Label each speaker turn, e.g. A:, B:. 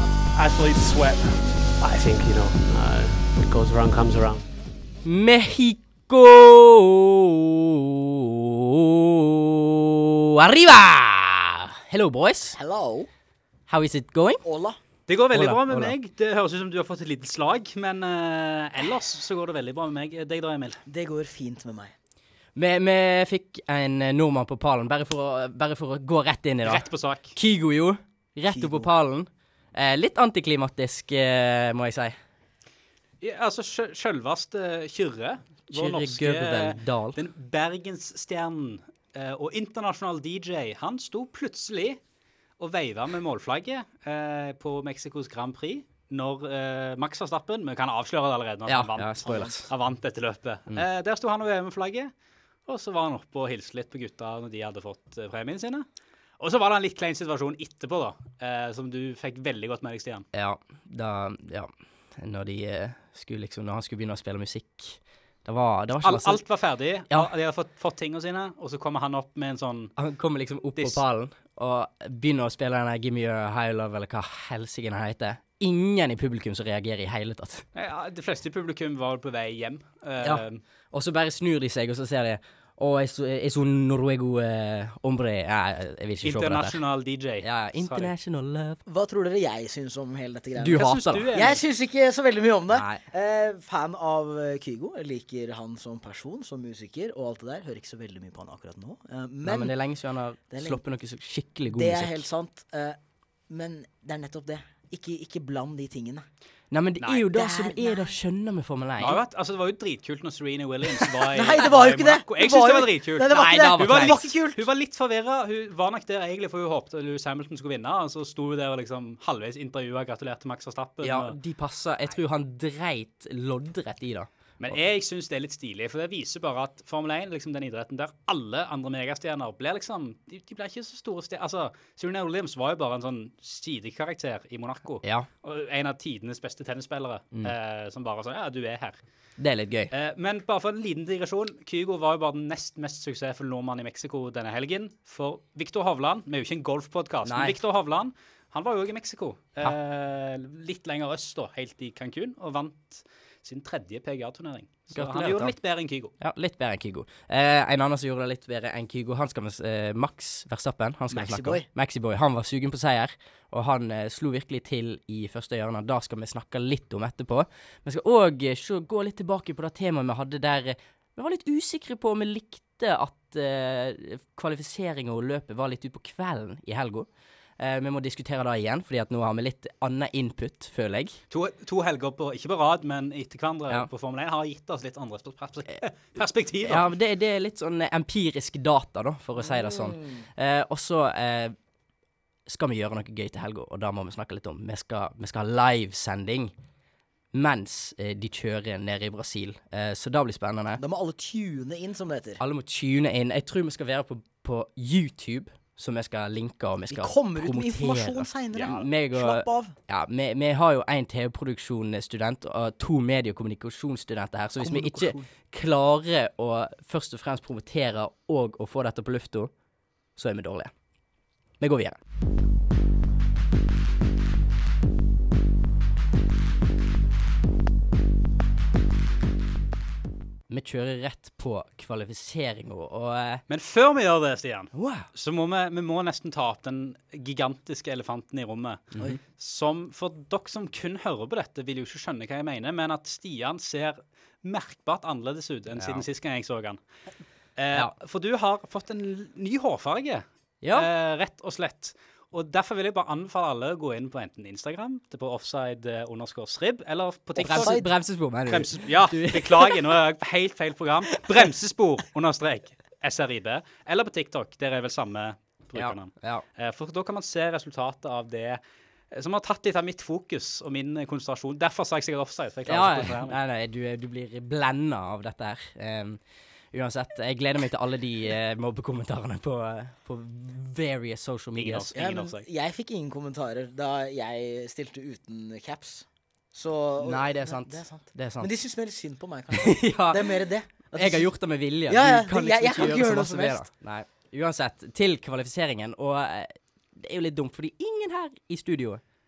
A: Athletes sweat.
B: I think, you know, uh, what goes around comes around.
C: Mexico! Arriba! Hello, boys.
D: Hello.
C: How is it going?
D: Ola.
A: Det går veldig
C: Ola,
A: bra med
C: Ola.
A: meg. Det høres ut som du har fått et lite slag, men eh, ellers så går det veldig bra med meg. Eh, Deg da, Emil?
D: Det går fint med meg.
C: Vi, vi fikk en eh, nordmann på pallen, bare for, å, bare for å gå rett inn i det.
A: Rett på sak.
C: Kygo, jo. Rett opp
D: Kygo.
C: på pallen. Eh, litt antiklimatisk, eh, må jeg si.
A: Ja, altså, sjø- sjølveste Kyrre. Vår
C: Kyrre
A: norske
C: Gørven Dahl.
A: Den Bergensstjernen eh, og internasjonal DJ. Han sto plutselig og veiva med målflagget eh, på Mexicos Grand Prix når eh, Max Verstappen Vi kan avsløre det allerede. Når
C: Ja,
A: han vant,
C: ja, spoilers. Mm.
A: Han vant dette løpet. Eh, der sto han og veiva med flagget. Og så var han oppe og hilste litt på gutta når de hadde fått eh, premiene sine. Og så var det en litt klein situasjon etterpå, da, eh, som du fikk veldig godt med deg, Stian.
C: Ja, da Ja. Når de eh, skulle liksom Når han skulle begynne å spille musikk. Det var, det var ikke
A: Al-
C: masse-
A: alt var ferdig.
C: Ja.
A: og De hadde fått, fått tingene sine, og så kommer han opp med en sånn
C: Han kommer liksom opp på
A: This-
C: pallen og begynner å spille den der Gimme Your High Love, eller hva helsike den heter. Ingen i publikum som reagerer i hele tatt.
A: ja, De fleste i publikum var på vei hjem. Eh,
C: Ja. Og så bare snur de seg, og så ser de Å, jeg så- jeg så Noruego eh, ombre Jeg, jeg vil ikke se på dette.
A: International DJ.
C: Ja,
A: sa de.
C: international love.
D: Hva tror dere jeg syns om hele dette
C: Du
D: greiene?
A: Hva syns
C: hater
A: du,
C: det.
A: Emil?
D: Jeg syns ikke så veldig mye om det.
C: Nei.
D: Eh, fan av eh, Kygo. Jeg liker han som person, som musiker og alt det der. Hører ikke så veldig mye på han akkurat nå. Eh, men,
C: Nei, men det er lenge siden han har
D: Det er lenge-
C: sluppet noe så skikkelig god
D: det er
C: musikk.
D: helt sant. Eh, men det er nettopp det. Ikke, ikke bland de tingene.
C: Nei, men det
A: Nei.
C: er jo det
D: Det er-
C: som er det skjønne med Formel
A: Det, har
C: 1.
A: jo vært, altså, det var jo dritkult når Serena Williams var i eh,
D: Nei, det var jo ikke det!
A: Monaco. Jeg syns det var
D: jo-
A: dritkult.
D: Nei, det var
C: Nei,
D: ikke det.
C: da var
A: hun var,
C: det
A: litt, hun var litt forvirra. Hun var nok der egentlig, for hun håpte Louis Hamilton skulle vinne. Og så sto hun der og liksom halvveis intervjua gratulerte Max Verstappen.
C: Ja,
A: og-
C: de passer. Jeg tror han dreit loddrett i det.
A: Men jeg syns det er litt stilig, for det viser bare at Formel 1, liksom den idretten der alle andre megastjerner blir liksom De, de blir ikke så store stjerner. Altså, Serena Williams var jo bare en sånn sidekarakter i Monaco.
C: Ja,
A: Og en av tidenes beste tennisspillere eh, som bare sånn Ja, du er her.
C: det er litt gøy.
A: Eh, men bare for en liten digresjon. Kygo var jo bare den nest mest suksessfulle nordmannen i Mexico denne helgen. For Viktor Hovland Vi er jo ikke en golfpodkast, men
C: Nei.
A: Viktor Hovland han var jo òg i Mexico. Eh, litt lenger øst, da, helt i Cancún, og vant sin tredje PGA-turnering. Så
C: Gratulerer
A: han gjorde
C: til
A: det litt bedre enn Kygo.
C: Ja, litt bedre enn Kygo. Eh, en annen som gjorde det litt bedre enn Kygo, han skal vi, s- eh, Max Verstappen. Han skal vi snakke om.
D: Maxiboy.
C: Maxiboy. Han var sugen på seier, og han eh, slo virkelig til i første hjørne. Det skal vi snakke litt om etterpå. Vi skal òg gå litt tilbake på det temaet vi hadde der eh, vi var litt usikre på om vi likte at eh, kvalifiseringa og løpet var litt utpå kvelden i helga. Eh, vi må diskutere det igjen, fordi at nå har vi litt annet input, føler jeg.
A: To, to helger på, ikke på rad, men etter hverandre
C: Ja.
A: på Formel 1 har gitt oss litt andre pers perspektiver.
C: Ja, men det, det er litt sånn eh, empirisk data, da, for å si det sånn.
D: Mm.
C: Eh, og så eh, skal vi gjøre noe gøy til helga, og da må vi snakke litt om Vi skal, vi skal ha livesending mens eh, de kjører nede i Brasil, eh, så det blir spennende.
D: Da må alle tune inn, som det heter.
C: Alle må tune inn. Jeg tror vi skal være på, på YouTube, som vi skal linke, og vi
D: Vi
C: skal
D: kommer ut med
C: promotere.
D: informasjon seinere.
C: Ja, meg og-
D: Slapp av.
C: Ja, vi, vi har jo én TV-produksjonsstudent og to medie- og kommunikasjonsstudenter her, så hvis vi ikke klarer å først og fremst promotere og å få dette på lufta, så er vi dårlige. Vi går videre. Vi kjører rett på kvalifiseringa, og eh,
A: Men før vi gjør det, Stian,
C: wow.
A: så må vi, vi må nesten ta opp den gigantiske elefanten i rommet.
C: Mhm.
A: Som for dere som kun hører på dette, vil jo ikke skjønne hva jeg mener, men at Stian ser merkbart annerledes ut enn siden sist gang jeg så han. Eh,
C: Ja.
A: For du har fått en l- ny hårfarge,
C: Ja.
A: eh, rett og slett. Og Derfor vil jeg bare anbefale alle å gå inn på enten Instagram, til på offside eh, underscore srib, eller på TikTok.
C: Bremse, bremsespor, mener du?
A: Bremses, ja, beklager, nå er jeg på helt feil program. Bremsespor understrek SRIB. Eller på TikTok, der er vel samme
C: Ja,
A: brukernavn.
C: ja.
A: Eh, For da kan man se resultatet av det eh, som har tatt litt av mitt fokus og min eh, konsentrasjon. Derfor sa jeg sikkert offside. for jeg
C: Ja,
A: klarer ikke å konsentrere meg.
C: nei, nei, du, du blir blenda av dette her. Ehm, uansett, jeg gleder meg til alle de eh, mobbekommentarene på, eh, på various social
A: Ingen
C: medias.
A: offside,
D: Ja,
A: ingen
D: men
A: offside.
D: jeg fikk ingen kommentarer da jeg stilte uten caps. Så
C: Nei, det er sant.
D: Det er sant.
C: Det er sant.
D: Men de syns mer synd på meg, kanskje.
C: ja,
D: Det er mer det. At de
C: jeg har
D: syns-
C: gjort det med vilje.
D: Ja, ja,
C: du kan
D: jeg- jeg
C: liksom
D: kan
C: ikke gjøre, så masse med det. Nei. Uansett, til kvalifiseringen. Og eh, det er jo litt dumt, fordi ingen her i studio